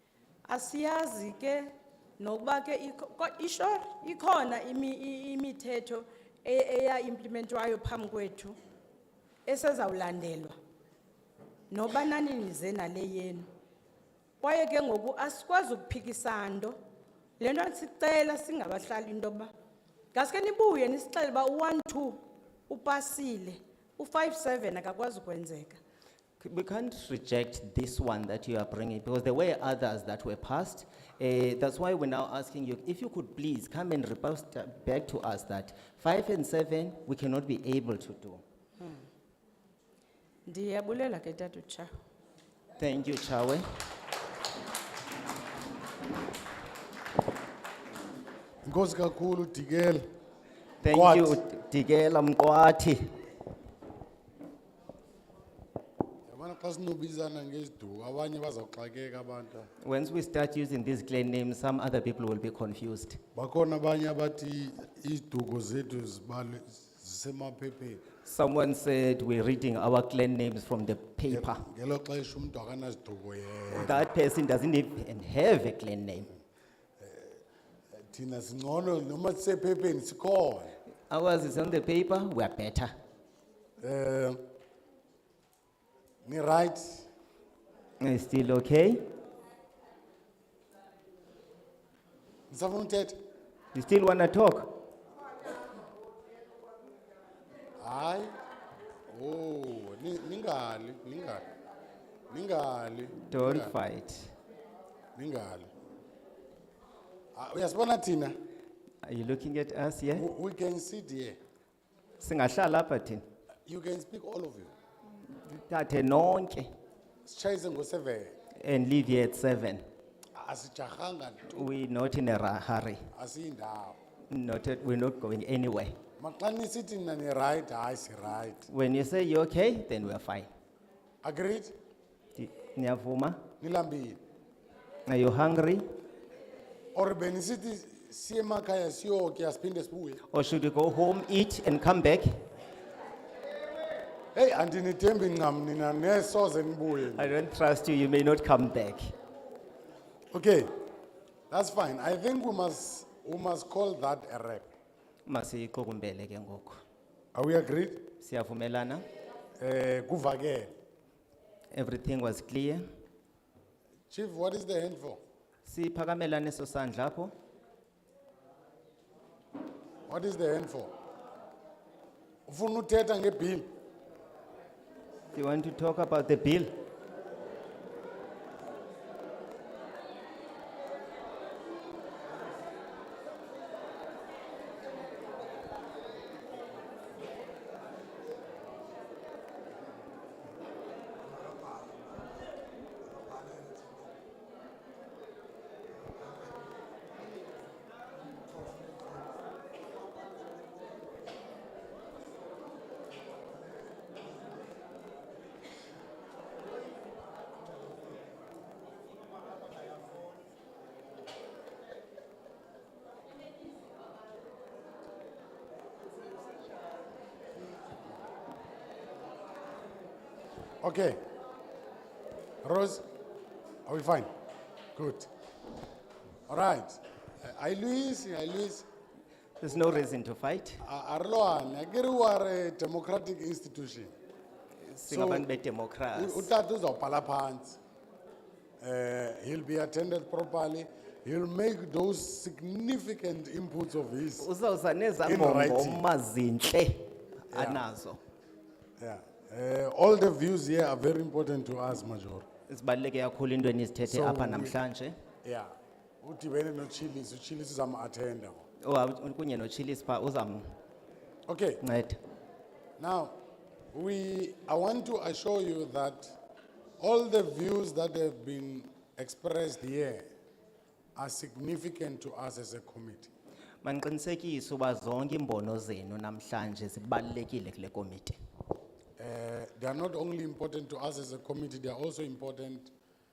Asiyazi ke, nokuba ke, iko- ko- isho, ikona imi, i- imithetho e- eya implementwayo phambi kwethu esezawulandelwa noba nani nize nale yenu kwaye ke ngoku asikwazi ukuphikisa nto le nto sicela singabahlali into yoba ngaske nibuye nisixele uba u-one two upasile u-five seven akakwazi ukwenzeka C- We can't reject this one that you are bringing because there were others that were passed. Eh, that's why we're now asking you if you could please come and report uh, back to us that five and seven we cannot be able to do. ndiyabulela ke tata utshawo Thank you, Chawe. Inkosi kakhulu Dikela. Thank Mqwathi. you, Tigela Mkwati. Yabona xa sinobizana ngeziduko abanye bazawuxakeka abantu. Once we start using these clan names, some other people will be confused. Bakhona abanye abathi iziduko zethu zibale zisemaphepheni. Someone said we're reading our clan names from the paper. Ngelo xesha umuntu akanaziduko yena. That person doesn't even have a clan name. Thina singcono noma sisephepheni sikhona. Ours is on the paper, we are better. Eh Ni right? It's still okay? Nisafuna uthetha? You still want to talk? Hayi. Oh, ni- ningali, ningali. Ningali. Don't ningali. fight. Ningali. Ah, Uyasibona thina? Are you looking at us here? W- We can sit here. Singahlala apha thina. You can speak all of you. Thathe nonke Sitshayise ngo-seven. and leave here at seven. Asijahanga tu, We're not in a ra- hurry. asiyindawo. Not at, we're not going anywhere. Maxa nisithi nina ni-right, hayi si-right. When you say you're okay, then we're fine. Agreed? Di- Niyavuma? Nilambile. Are you hungry? Or benisithi siye emakhaya siyokya siphinde sibuye. Or should you go home, eat, and come back? Hey, andinithembi ncam nina nesoze nibuye. I don't trust you. You may not come back. Okay, that's fine. I think we must, we must call that a wrap. Masiyixukumbele ke ngoku. Are we agreed? Siyavumelana? Eh, kuvakele. Everything was clear. Chief, what is the hand for? Siphakamelane eso sandla apho. What is the hand for? Ufuna uthetha ngebill? Do you want to talk about the bill? Okay. Rose, are we fine? Good. All right. Eh, Ayilwisi, ayilwisi. There's no reason to fight. Arloan, akere we are a democratic institution. Singabantu U- bedemokrasi. Utata uzawubhala phansi. Eh, he'll be attended properly. He'll make those significant inputs of his. Uzawuza nezangoma writing. umazinhle anazo. Yeah. Eh, all the views here are very important to us, Major. Sibaluleke kakhulu into enizithethe So apha we- namhlanje. Yeah. Udibene noChillis, uChillis uzama-attenda. Oh, kunye noChillis pha uzamnceda. Okay, now, we, I want to assure you that all the views that have been expressed here are significant to us as a committee. Manqinisekise uba zonke imbono zenu namhlanje zibalulekile kule komiti. Uh, they are not only important to us as a committee, they are also important